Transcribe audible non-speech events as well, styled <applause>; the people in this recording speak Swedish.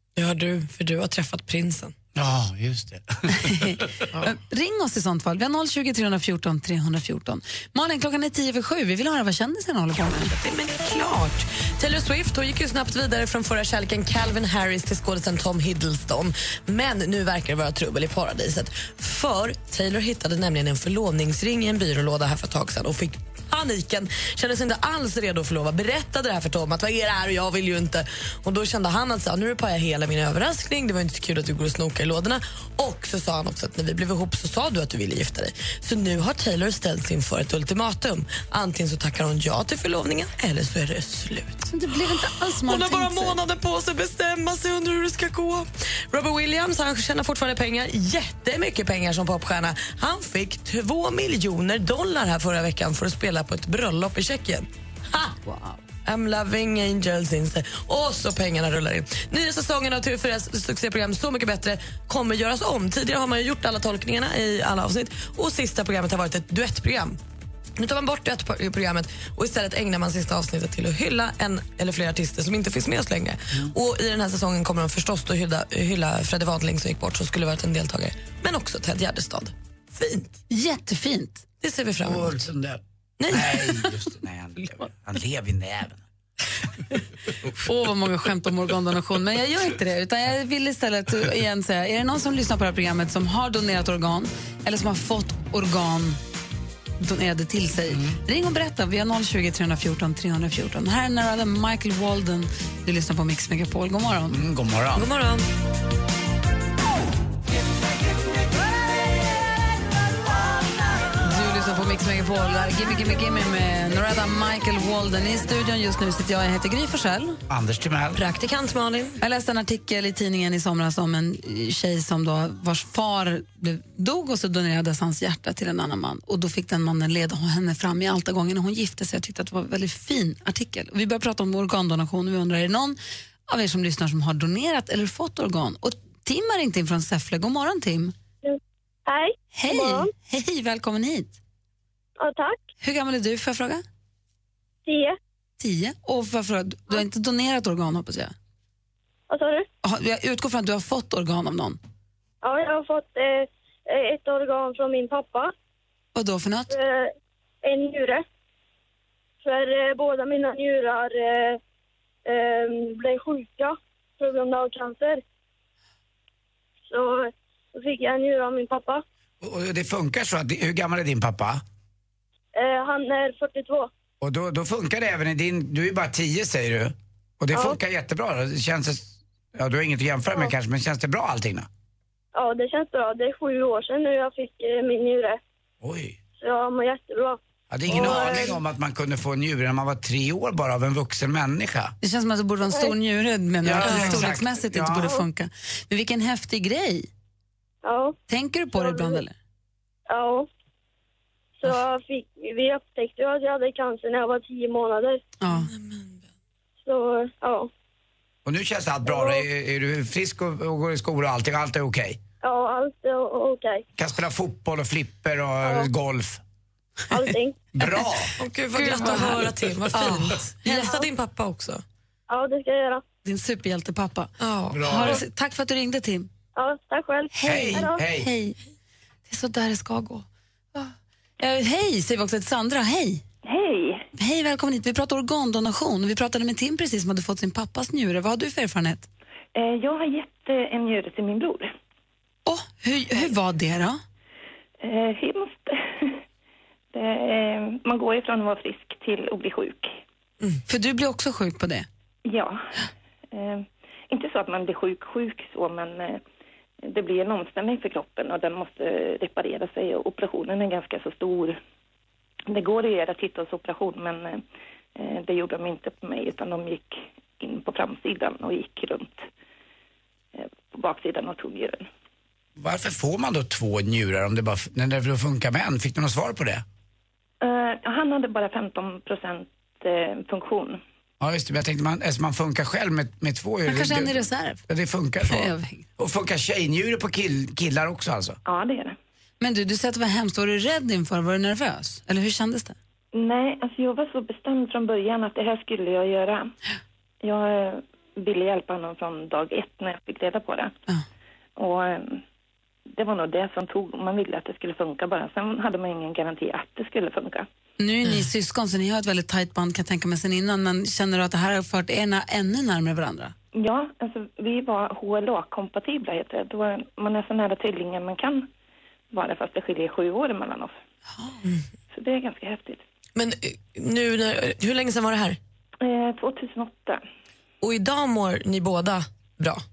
Ja, du, för du har träffat prinsen. Ja, just det. <laughs> Ring oss i sånt fall. Vi har 020 314 314. Malin, klockan är tio över sju. Vi vill höra vad kändisen håller på med. Men klart! Taylor Swift hon gick ju snabbt vidare från förra kärleken Calvin Harris till skådisen Tom Hiddleston. Men nu verkar det vara trubbel i paradiset. För Taylor hittade nämligen en förlovningsring i en byrålåda här för ett tag sedan och fick paniken. Kände sig inte alls redo att förlova. Berättade det här för Tom att vad är det här och jag vill ju inte. Och då kände han att så, nu är det paja hela min överraskning. Det var inte så kul att du går och snokar i lådorna. Och så sa han också att när vi blev ihop så sa du att du ville gifta dig. Så nu har Taylor ställts inför ett ultimatum. Antingen så tackar hon ja till förlovningen eller så är det slut. Det blev inte alls Hon har bara månader på sig att bestämma sig undrar hur det ska gå. Robert Williams han tjänar fortfarande pengar, jättemycket pengar som popstjärna. Han fick två miljoner dollar här förra veckan för att spela på ett bröllop i Tjeckien. Ha! Wow. I'm loving angels instead. Och så pengarna rullar in. Nya säsongen av TV4s succéprogram Så mycket bättre kommer göras om. Tidigare har man ju gjort alla tolkningarna i alla avsnitt och sista programmet har varit ett duettprogram. Nu tar man bort duettprogrammet och istället ägnar man sista avsnittet till att hylla en eller flera artister som inte finns med oss längre. Och I den här säsongen kommer de förstås att hylla, hylla Freddie Wadling som gick bort som skulle varit en deltagare. Men också Ted Gärdestad. Fint. Jättefint. Det ser vi fram emot. Nej. Nej, just det. Nej, han, lever- han lever i näven. <laughs> Åh, vad många skämt om organdonation. Men jag gör inte det. Utan jag vill istället igen säga, är det någon som lyssnar på det här programmet som har donerat organ eller som har fått organ donerade till sig, ring och berätta. Vi har 020 314 314. Här är nära Michael Walden. Du lyssnar på Mix Megapol. God morgon. Mm, god morgon. God morgon. Mix Megapol. Gimme, gimme, gimme med Norada Michael Walden. I studion just nu sitter jag. Jag heter Gry Forssell. Anders Timell. Praktikant Malin. Jag läste en artikel i tidningen i somras om en tjej som då, vars far blev, dog och så donerades hans hjärta till en annan man. Och Då fick den mannen leda henne fram i altargången när hon gifte sig. Jag tyckte att det var en väldigt fin artikel. Och vi börjar prata om organdonation och vi undrar, är det någon av er som lyssnar som har donerat eller fått organ? Och Tim har ringt in från Säffle. God morgon Tim. Hej. Hej. Hej, välkommen hit. Ja, tack. Hur gammal är du får jag fråga? Tio. Tio. Och får jag fråga, du har inte donerat organ hoppas jag? Vad sa du? Jag utgår från att du har fått organ av någon. Ja, jag har fått eh, ett organ från min pappa. Vad då för något? Eh, en njure. För eh, båda mina njurar eh, eh, blev sjuka på grund av cancer. Så då fick jag en njure av min pappa. Och det funkar så att, hur gammal är din pappa? Eh, han är 42. Och då, då funkar det även i din, du är bara 10 säger du. Och det Ja. funkar jättebra. Det känns, det- ja du har inget att jämföra med kanske, men känns det bra allting då? Ja, det känns bra. Det är sju år sedan nu jag fick eh, min njure. Oj. Så jag mår jättebra. Jag hade ingen Och, aning om att man kunde få en njure när man var tre år bara av en vuxen människa. Det känns som att det borde vara en stor njure, men Ja, storleksmässigt inte Ja. borde funka. Men vilken häftig grej. Ja. Tänker du på det ibland eller? Ja. Så fick, vi upptäckte att jag hade cancer när jag var tio månader. Ja. Så, ja. Och nu känns allt bra? Är, är du frisk och, och går i skola och allting? Allt är okej? Ja, allt är okej. Kan spela fotboll och flipper och golf? Allting. <laughs> Bra! Åh, Gud, vad Gud, glatt vad att höra härligt. till. Vad Ja. fint. Hälsa din pappa också. Ja, det ska jag göra. Din superhjältepappa. Ja. Bra. Ha det- Tack för att du ringde Tim. Ja, tack själv. Hej. Hej. Hej. Det är så där det ska gå. Eh, hej säger vi också till Sandra. Hej. Hej. Hej, välkommen hit. Vi pratar organdonation. Vi pratade med Tim precis som hade fått sin pappas njure. Vad har du för erfarenhet? Eh, Jag har gett eh, en njure till min bror. Åh, hur, hur var det då? Eh, hemskt. Det, <laughs> man går ifrån att vara frisk till att bli sjuk. För du blir också sjuk på det. Ja. Inte så att man blir sjuk-sjuk så, men det blir en omställning för kroppen och den måste reparera sig och operationen är ganska så stor. Det går att göra titthålsoperation men eh, det gjorde de inte på mig utan de gick in på framsidan och gick runt eh, på baksidan och tog njuren. Varför får man då två njurar om det bara när det funkar med en? Fick du något svar på det? Eh, han hade bara 15 procent funktion. Ja just det, men jag tänkte man, alltså man funkar själv med, med två Han det- kanske en i det- reserv. Ja, det funkar så. <laughs> Och funkar tjejnjure på kill, killar också alltså? Ja, det är det. Men du, du säger att det var hemskt. Var du rädd inför? Var du nervös? Eller hur kändes det? Nej, alltså jag var så bestämd från början att det här skulle jag göra. Jag eh, ville hjälpa honom från dag ett när jag fick reda på det. Och eh, det var nog det som tog, man ville att det skulle funka bara. Sen hade man ingen garanti att det skulle funka. Nu är ni syskon så ni har ett väldigt tajt band kan jag tänka mig sen innan. Men känner du att det här har fört er ännu närmare varandra? Ja, alltså vi var HLA-kompatibla heter det. Då man är så nära tvillingen man kan vara fast det skiljer sju år mellan oss. Så det är ganska häftigt. Men eh, nu, hur länge sedan var det här? Eh, 2008. Och idag mår ni båda bra?